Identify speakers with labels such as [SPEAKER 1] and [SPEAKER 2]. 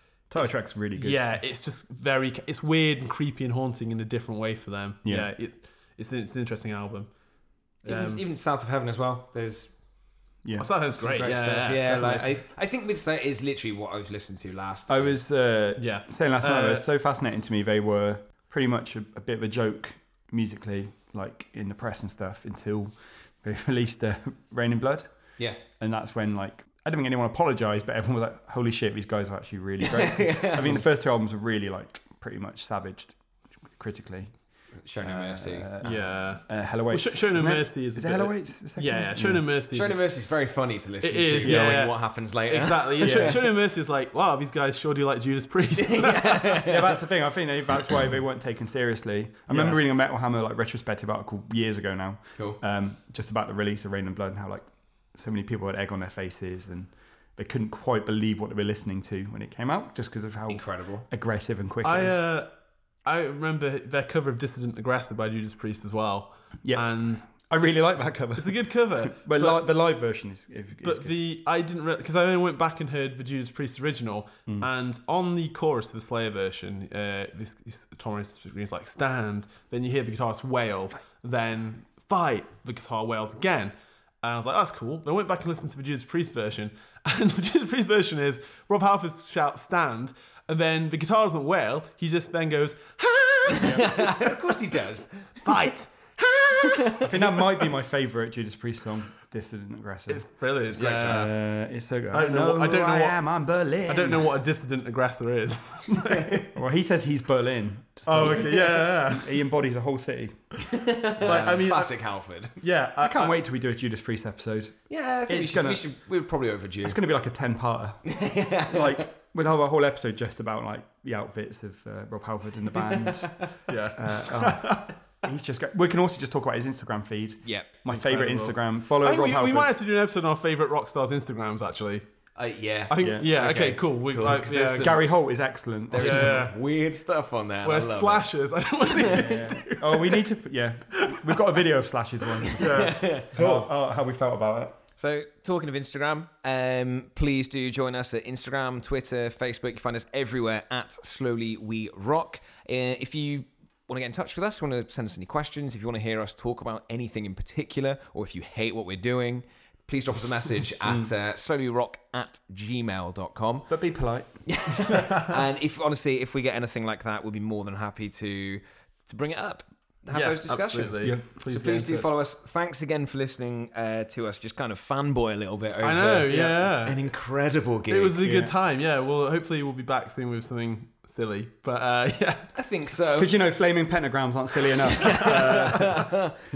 [SPEAKER 1] Title track's really good.
[SPEAKER 2] yeah, it's just very it's weird and creepy and haunting in a different way for them.
[SPEAKER 1] Yeah.
[SPEAKER 2] Yeah, it, it's an, it's an interesting album.
[SPEAKER 3] Even,
[SPEAKER 2] Um,
[SPEAKER 3] even South of Heaven as well. There's
[SPEAKER 1] Yeah.
[SPEAKER 2] That sounds great.
[SPEAKER 3] great
[SPEAKER 2] yeah,
[SPEAKER 3] stuff.
[SPEAKER 2] yeah,
[SPEAKER 3] Yeah,
[SPEAKER 2] definitely. Oh.
[SPEAKER 3] like I, I think with that is literally what I was listening to last.
[SPEAKER 1] I was uh,
[SPEAKER 2] Yeah.
[SPEAKER 1] saying last night, it
[SPEAKER 2] Uh,
[SPEAKER 1] was so fascinating to me. They were pretty much a, a bit of a joke musically, like in the press and stuff, until they released uh, Rain in Blood.
[SPEAKER 3] yeah,
[SPEAKER 1] And that's when, like, I didn't think anyone apologised, but everyone was like, holy shit, these guys are actually really great. I mean, the first two albums were really, like, pretty much savaged critically.
[SPEAKER 3] Shown no Mercy.
[SPEAKER 1] Uh,
[SPEAKER 2] yeah.
[SPEAKER 1] Uh, Hello
[SPEAKER 2] Well,
[SPEAKER 1] Waits.
[SPEAKER 2] Sh- Shown No
[SPEAKER 1] isn't it?
[SPEAKER 2] Mercy is
[SPEAKER 1] Is
[SPEAKER 2] a
[SPEAKER 1] it
[SPEAKER 2] bit-
[SPEAKER 1] Hello Waits? the second
[SPEAKER 2] Yeah,
[SPEAKER 1] one?
[SPEAKER 2] yeah. Show No Mercy. is-
[SPEAKER 3] Shown no Mercy is very funny to listen
[SPEAKER 2] It
[SPEAKER 3] to.
[SPEAKER 2] is,
[SPEAKER 3] knowing
[SPEAKER 2] yeah.
[SPEAKER 3] what happens later.
[SPEAKER 2] Exactly. Yeah.
[SPEAKER 1] Yeah.
[SPEAKER 2] Show, Show No Mercy is like, wow, these guys sure do like Judas Priest.
[SPEAKER 1] yeah, that's the thing. I think they- that's why they weren't taken seriously. I remember
[SPEAKER 2] Yeah.
[SPEAKER 1] reading a Metal Hammer like retrospective article years ago now,
[SPEAKER 3] Cool.
[SPEAKER 1] um, just about the release of Rain and Blood and how like so many people had egg on their faces and they couldn't quite believe what they were listening to when it came out, just because of how
[SPEAKER 3] Incredible.
[SPEAKER 1] aggressive and quick.
[SPEAKER 2] I
[SPEAKER 1] it is.
[SPEAKER 2] uh, I remember their cover of Dissident Aggressor by Judas Priest as well.
[SPEAKER 1] Yeah.
[SPEAKER 2] and
[SPEAKER 1] I really like that cover.
[SPEAKER 2] it's a good cover.
[SPEAKER 1] But, li- the live version is, is, is
[SPEAKER 2] But
[SPEAKER 1] good.
[SPEAKER 2] the I didn't because I only went back and heard the Judas Priest original, and on the chorus of the Slayer version, uh, this, this Thomas is like stand. Then you hear the guitarist wail, then fight. The guitar wails again, and I was like, that's cool. Then I went back and listened to the Judas Priest version, and the Judas Priest version is Rob Halford shouts stand, and then the guitar doesn't wail. He just then goes "Ah,
[SPEAKER 3] of course he does.
[SPEAKER 2] fight.
[SPEAKER 1] I think that might be my favourite Judas Priest song, Dissident Aggressor.
[SPEAKER 2] It's brilliant. It's great.
[SPEAKER 3] Yeah.
[SPEAKER 1] uh, it's so good.
[SPEAKER 2] I don't know what- I
[SPEAKER 1] who
[SPEAKER 2] don't know
[SPEAKER 1] I
[SPEAKER 2] what-
[SPEAKER 1] am. I'm Berlin.
[SPEAKER 2] I don't know what a dissident aggressor is.
[SPEAKER 1] Well, he says he's Berlin.
[SPEAKER 2] oh, okay, yeah, yeah. yeah.
[SPEAKER 1] He embodies a whole city.
[SPEAKER 2] Like, I mean, I-
[SPEAKER 3] Classic Halford.
[SPEAKER 2] yeah, I,
[SPEAKER 1] Can't wait till we do a Judas Priest episode.
[SPEAKER 3] Yeah, I think we
[SPEAKER 1] It's
[SPEAKER 3] should,
[SPEAKER 1] gonna-
[SPEAKER 3] we should. We're probably overdue.
[SPEAKER 1] It's going to be like a ten-parter. like we'll have a whole episode just about like the outfits of uh, Rob Halford and the band.
[SPEAKER 2] Yeah,
[SPEAKER 1] Uh, oh, he's just. Great. We can also just talk about his Instagram feed.
[SPEAKER 3] Yep.
[SPEAKER 1] My favorite
[SPEAKER 2] Incredible.
[SPEAKER 1] Instagram. Follow
[SPEAKER 2] I
[SPEAKER 1] Rob
[SPEAKER 2] think we,
[SPEAKER 1] Halford.
[SPEAKER 2] we might have to do an episode on our favorite rock stars' Instagrams. Actually,
[SPEAKER 3] Uh, yeah.
[SPEAKER 2] I think
[SPEAKER 1] Yeah.
[SPEAKER 2] yeah. okay,
[SPEAKER 3] Okay,
[SPEAKER 2] cool. We,
[SPEAKER 3] cool.
[SPEAKER 2] Like,
[SPEAKER 3] 'Cause
[SPEAKER 2] yeah,
[SPEAKER 3] there's some-
[SPEAKER 1] Uh, Gary Holt is excellent.
[SPEAKER 3] There is
[SPEAKER 2] Yeah,
[SPEAKER 3] some
[SPEAKER 2] yeah.
[SPEAKER 3] weird stuff on there. and
[SPEAKER 2] we're
[SPEAKER 3] I love
[SPEAKER 2] slashers. I don't want to.
[SPEAKER 1] Oh, we need to. Yeah, we've got a video of Slash's one. Cool. Oh, how we felt about it.
[SPEAKER 3] it. So, talking of Instagram, um, please do join us at Instagram, Twitter, Facebook. You find us everywhere at Slowly We Rock. Uh, if you want to get in touch with us, want to send us any questions, if you want to hear us talk about anything in particular, or if you hate what we're doing, please drop us a message at uh, slowlyrock at gmail.com.
[SPEAKER 1] But be polite.
[SPEAKER 3] and if honestly, if we get anything like that, we'll be more than happy to to bring it up, have
[SPEAKER 2] Yeah,
[SPEAKER 3] those discussions.
[SPEAKER 2] absolutely.
[SPEAKER 1] Yeah.
[SPEAKER 3] So
[SPEAKER 2] get
[SPEAKER 3] please
[SPEAKER 2] in
[SPEAKER 3] do
[SPEAKER 2] touch.
[SPEAKER 3] follow us. Thanks again for listening uh, to us. Just kind of fanboy a little bit. Over
[SPEAKER 2] I know. Yeah,
[SPEAKER 3] An incredible gig.
[SPEAKER 2] it was a
[SPEAKER 1] Yeah.
[SPEAKER 2] good time. Yeah, well, hopefully we'll be back soon with something silly. But uh, yeah,
[SPEAKER 3] I think so.
[SPEAKER 1] Because you know, flaming pentagrams aren't silly enough.